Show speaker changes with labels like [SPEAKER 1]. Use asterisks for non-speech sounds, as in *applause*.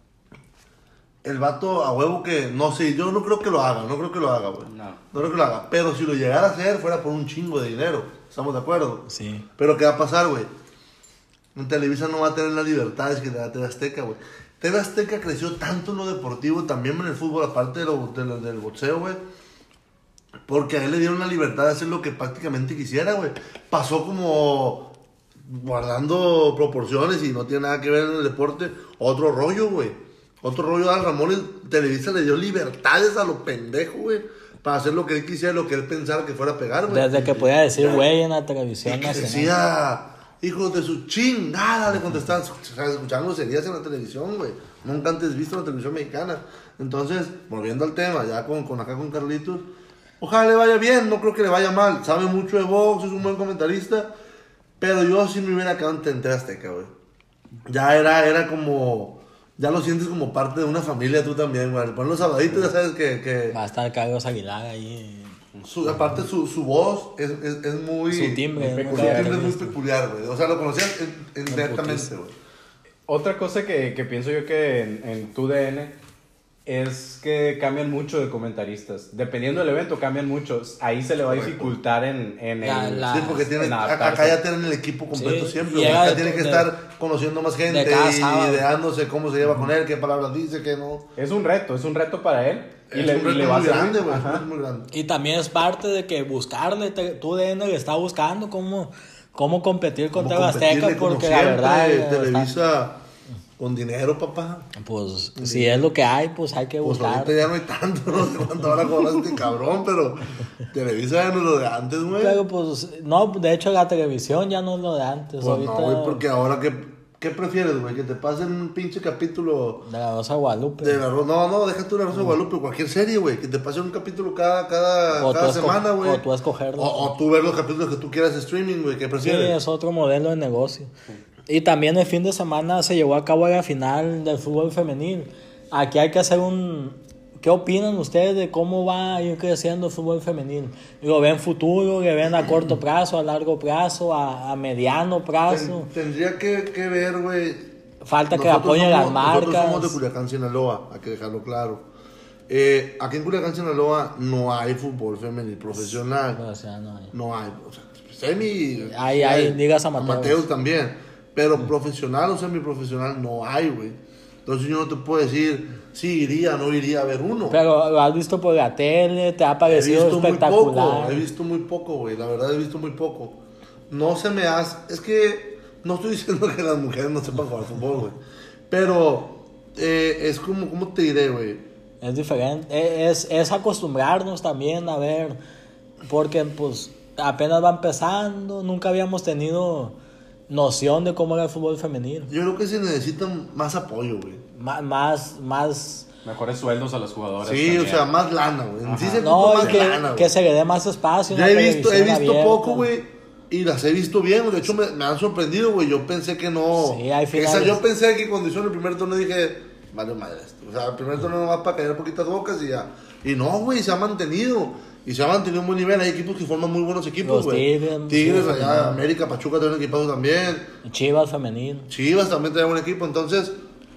[SPEAKER 1] El vato a huevo que, no sé, yo no creo que lo haga, no creo que lo haga, güey.
[SPEAKER 2] No.
[SPEAKER 1] creo que lo haga. Pero si lo llegara a hacer, fuera por un chingo de dinero. ¿Estamos de acuerdo?
[SPEAKER 3] Sí.
[SPEAKER 1] Pero ¿qué va a pasar, güey? En Televisa no va a tener las libertades que te da TV Azteca, güey. TV Azteca creció tanto en lo deportivo, también en el fútbol, aparte de lo- de lo- del boxeo, güey. Porque a él le dieron la libertad de hacer lo que prácticamente quisiera, güey. Pasó como guardando proporciones y no tiene nada que ver en el deporte. Otro rollo, güey. Otro rollo a Ramón el- Televisa le dio libertades a los pendejos, güey. Para hacer lo que él quisiera, lo que él pensara que fuera a pegar, güey.
[SPEAKER 3] Desde que podía decir güey en la
[SPEAKER 1] Y
[SPEAKER 3] televisión
[SPEAKER 1] que
[SPEAKER 3] nacional.
[SPEAKER 1] decía, hijos de su chingada, le contestaban, escuchando serías en la televisión, güey. Nunca antes visto en la televisión mexicana. Entonces, volviendo al tema, ya con, con acá con Carlitos, ojalá le vaya bien, no creo que le vaya mal. Sabe mucho de box, es un buen comentarista, pero yo sí me hubiera quedado en Tele Azteca, güey. Ya era, era como, ya lo sientes como parte de una familia tú también, güey. Pon los sabaditos, ya sabes que... que
[SPEAKER 3] Va a estar Carlos Aguilar ahí.
[SPEAKER 1] su- aparte su, su voz es, es, es muy...
[SPEAKER 3] Su timbre.
[SPEAKER 2] peculiar,
[SPEAKER 1] Su
[SPEAKER 3] nunca había
[SPEAKER 1] timbre es muy
[SPEAKER 3] visto.
[SPEAKER 1] peculiar, güey. O sea, lo conocías en- en- directamente, güey.
[SPEAKER 2] Otra cosa que, que pienso yo que en, en tu DN es que cambian mucho de comentaristas. Dependiendo del evento, cambian mucho. Ahí se le va a
[SPEAKER 1] Correcto.
[SPEAKER 2] dificultar en, en
[SPEAKER 3] La-
[SPEAKER 2] el...
[SPEAKER 3] Ah, la-
[SPEAKER 1] Sí, porque tiene,
[SPEAKER 2] en
[SPEAKER 1] acá,
[SPEAKER 2] adaptarse.
[SPEAKER 1] acá ya tienen el equipo completo
[SPEAKER 3] Sí,
[SPEAKER 1] siempre,
[SPEAKER 3] y
[SPEAKER 1] güey.
[SPEAKER 3] era
[SPEAKER 1] Acá
[SPEAKER 3] de-
[SPEAKER 1] tiene que
[SPEAKER 3] de-
[SPEAKER 1] estar conociendo más gente
[SPEAKER 3] de cada
[SPEAKER 1] y
[SPEAKER 3] sábado.
[SPEAKER 1] ideándose cómo se lleva con él, qué palabras dice, qué no.
[SPEAKER 2] Es un reto, es un reto para él. Y
[SPEAKER 1] es
[SPEAKER 2] le,
[SPEAKER 1] un
[SPEAKER 2] y
[SPEAKER 1] reto
[SPEAKER 2] le va a
[SPEAKER 1] muy
[SPEAKER 2] servir.
[SPEAKER 1] grande, güey. es un
[SPEAKER 2] Ajá.
[SPEAKER 1] reto muy grande.
[SPEAKER 3] Y también es parte de que buscarle, te- TUDN le está buscando cómo, cómo competir con
[SPEAKER 1] Como
[SPEAKER 3] TV Azteca,
[SPEAKER 1] competirle, como
[SPEAKER 3] porque la
[SPEAKER 1] siempre,
[SPEAKER 3] verdad. eh, está-
[SPEAKER 1] Televisa con dinero, papá.
[SPEAKER 3] Pues si es lo que hay, pues hay que
[SPEAKER 1] Pues
[SPEAKER 3] buscar.
[SPEAKER 1] ahorita ya no hay tanto, no sé cuánto ahora cobra este cabrón, pero Televisa ya no es lo de antes, güey.
[SPEAKER 3] Pero pues, no, de hecho la televisión ya no es lo de antes.
[SPEAKER 1] Pues
[SPEAKER 3] ahorita
[SPEAKER 1] no, güey, porque ahora, ¿qué, qué prefieres, güey? Que te pasen un pinche capítulo
[SPEAKER 3] de la Rosa de Guadalupe.
[SPEAKER 1] de la Ro- No, no, deja tú la Rosa de Guadalupe, cualquier serie, güey. Que te pasen un capítulo cada, cada,
[SPEAKER 3] O tú
[SPEAKER 1] cada
[SPEAKER 3] esco-
[SPEAKER 1] semana, güey.
[SPEAKER 3] o tú escogerlo.
[SPEAKER 1] O, o tú ver los capítulos que tú quieras de streaming, güey. ¿Qué
[SPEAKER 3] Sí,
[SPEAKER 1] prefieres?
[SPEAKER 3] es otro modelo de negocio. Y también el fin de semana se llevó a cabo la final del fútbol femenil. Aquí hay que hacer un... ¿Qué opinan ustedes de cómo va a ir creciendo el fútbol femenil? ¿Lo ven futuro? ¿Le ven a
[SPEAKER 1] *clears throat*
[SPEAKER 3] corto plazo, a largo plazo, a, a mediano plazo?
[SPEAKER 1] Ten- tendría que, que ver, güey.
[SPEAKER 3] Falta que
[SPEAKER 1] Nosotros
[SPEAKER 3] apoyen
[SPEAKER 1] somos-
[SPEAKER 3] las marcas.
[SPEAKER 1] Nosotros somos de Culiacán, Sinaloa, hay que dejarlo claro. Eh, aquí en Culiacán, Sinaloa, no hay fútbol femenil profesional.
[SPEAKER 3] O sea, no hay.
[SPEAKER 1] No hay. O sea, semi.
[SPEAKER 3] Hay-
[SPEAKER 1] sí
[SPEAKER 3] hay ligas amateurs. Mm.
[SPEAKER 1] también. Pero profesional o semiprofesional no hay, güey. Entonces yo no te puedo decir si iría o no iría a ver uno.
[SPEAKER 3] Pero lo has visto por la tele, te ha
[SPEAKER 1] he
[SPEAKER 3] parecido
[SPEAKER 1] visto muy poco.
[SPEAKER 3] espectacular.
[SPEAKER 1] He visto muy poco, güey. La verdad, he visto muy poco. No se me hace. Es que no estoy *laughs* diciendo que las mujeres no sepan jugar fútbol, güey. Pero eh, es como, ¿cómo te diré, güey?
[SPEAKER 3] Es diferente, e, es, es acostumbrarnos también a ver, porque pues apenas va empezando, nunca habíamos tenido noción de cómo era el fútbol femenino.
[SPEAKER 1] Yo creo que se necesitan más apoyo, güey.
[SPEAKER 3] Má- más, más,
[SPEAKER 2] Mejores sueldos a las jugadoras.
[SPEAKER 1] Sí, o
[SPEAKER 2] también.
[SPEAKER 1] sea, más lana, güey. En sí se
[SPEAKER 3] no,
[SPEAKER 1] ocupa
[SPEAKER 3] y
[SPEAKER 1] más
[SPEAKER 3] que,
[SPEAKER 1] lana, güey.
[SPEAKER 3] que se le dé más espacio.
[SPEAKER 1] Yo
[SPEAKER 3] una
[SPEAKER 1] he visto, he
[SPEAKER 3] televisión
[SPEAKER 1] visto
[SPEAKER 3] abierta.
[SPEAKER 1] poco, güey. Y las he visto bien, güey. de hecho me, me han sorprendido, güey. Yo pensé que no.
[SPEAKER 3] Sí, hay
[SPEAKER 1] que esa-
[SPEAKER 3] finales.
[SPEAKER 1] yo pensé que cuando hicieron el primer torneo dije, vale madre esto. O sea, el primer torneo va para callar poquitas bocas y ya. Y no, güey, se ha mantenido. Y se ha mantenido un buen nivel. Hay equipos que forman muy buenos equipos,
[SPEAKER 3] Los
[SPEAKER 1] güey.
[SPEAKER 3] Tigres,
[SPEAKER 1] Tigres,
[SPEAKER 3] sí,
[SPEAKER 1] allá, América, Pachuca tienen equipados también.
[SPEAKER 3] Chivas femenino.
[SPEAKER 1] Chivas también trae buen equipo. Entonces,